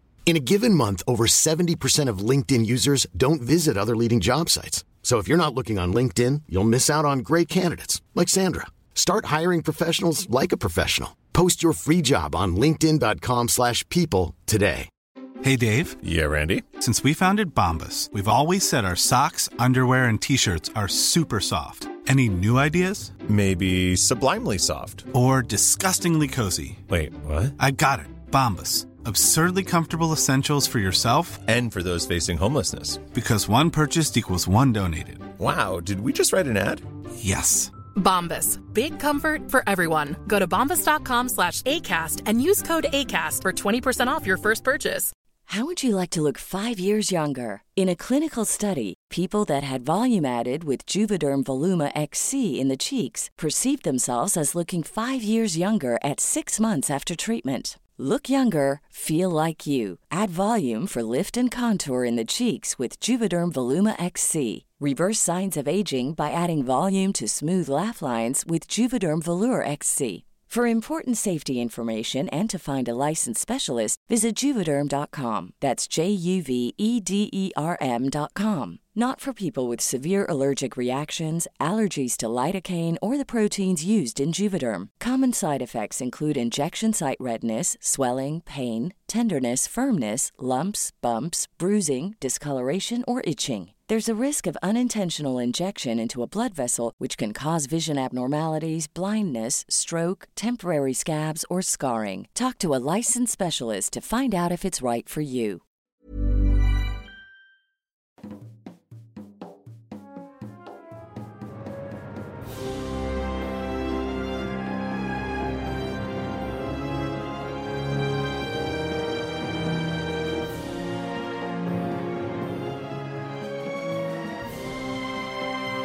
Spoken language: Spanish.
In a given month, over 70% of LinkedIn users don't visit other leading job sites. So if you're not looking on LinkedIn, you'll miss out on great candidates like Sandra. Start hiring professionals like a professional. Post your free job on linkedin.com/people slash people today. Hey Dave, Yeah, Randy. since we founded Bombus, we've always said our socks, underwear, and t shirts are super soft. Any new ideas? Maybe sublimely soft. Or disgustingly cozy? Wait, what? I got it, Bombus. Absurdly comfortable essentials for yourself And for those facing homelessness. because one purchased equals one donated. Wow, did we just write an ad? Yes. Bombas. Big comfort for everyone. Go to bombas.com slash ACAST and use code ACAST for 20% off your first purchase. How would you like to look five years younger? In a clinical study, people that had volume added with Juvederm Voluma XC in the cheeks perceived themselves as looking five years younger at six months after treatment. Look younger, feel like you. Add volume for lift and contour in the cheeks with Juvederm Voluma XC. Reverse signs of aging by adding volume to smooth laugh lines with Juvederm Volure XC. For important safety information and to find a licensed specialist, visit juvederm.com. That's J U V E D E R M.com. Not for people with severe allergic reactions, allergies to lidocaine, or the proteins used in Juvederm. Common side effects include injection site redness, swelling, pain, tenderness, firmness, lumps, bumps, bruising, discoloration, or itching. There's a risk of unintentional injection into a blood vessel, which can cause vision abnormalities, blindness, stroke, temporary scabs, or scarring. Talk to a licensed specialist to find out if it's right for you.